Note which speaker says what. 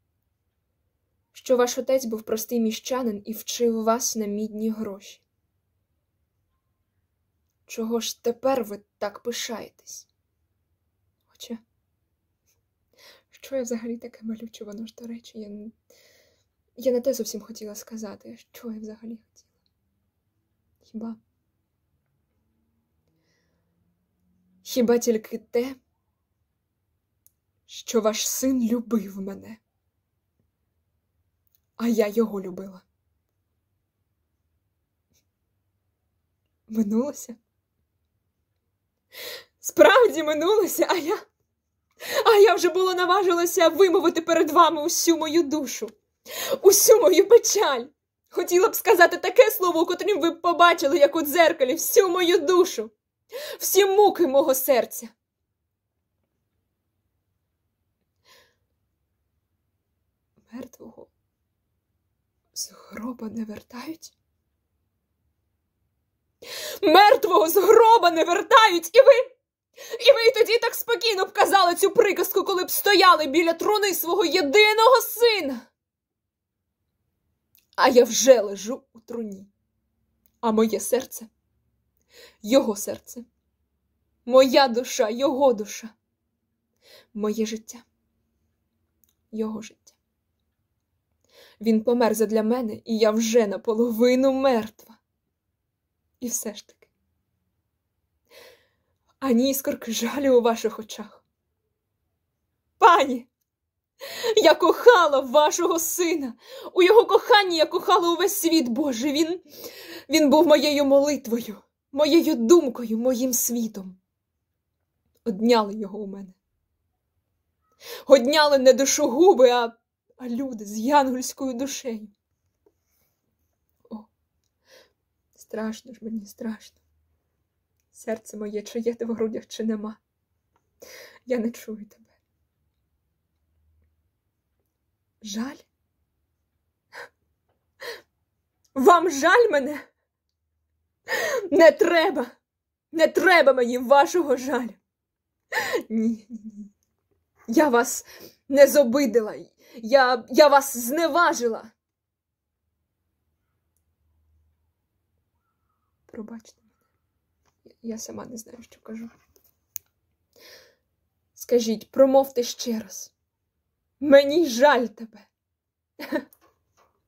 Speaker 1: що ваш отець був простий міщанин і вчив вас на мідні гроші. Чого ж тепер ви так пишаєтесь? Хоча, що я взагалі таке малюче, воно ж до речі, я, я не те зовсім хотіла сказати, що я взагалі хотіла. Хіба? Хіба тільки те, що ваш син любив мене, а я його любила. Минулося? Справді минулося, а я. А я вже було наважилася вимовити перед вами усю мою душу, усю мою печаль. Хотіла б сказати таке слово, у котрім ви побачили, як у дзеркалі, всю мою душу, всі муки мого серця. Мертвого з гроба не вертають? Мертвого з гроба не вертають, і ви. І ви й тоді так спокійно б казали цю приказку, коли б стояли біля труни свого єдиного сина. А я вже лежу у труні, а моє серце, його серце, моя душа, його душа, моє життя, його життя. Він помер задля мене, і я вже наполовину мертва. І все ж таки. Ані іскорки жалю у ваших очах. Пані, я кохала вашого сина. У його коханні я кохала увесь світ Божий. Він, Він був моєю молитвою, моєю думкою, моїм світом. Одняли його у мене. Одняли не душогуби, а, а люди з янгольською душею. О, страшно ж мені, страшно. Серце моє, чи є ти в грудях, чи нема. Я не чую тебе. Жаль? Вам жаль мене? Не треба, не треба мені вашого жалю. Ні, ні. Я вас не зобидила, я, я вас зневажила. Пробачте мене, я сама не знаю, що кажу. Скажіть, промовте ще раз. Мені жаль тебе.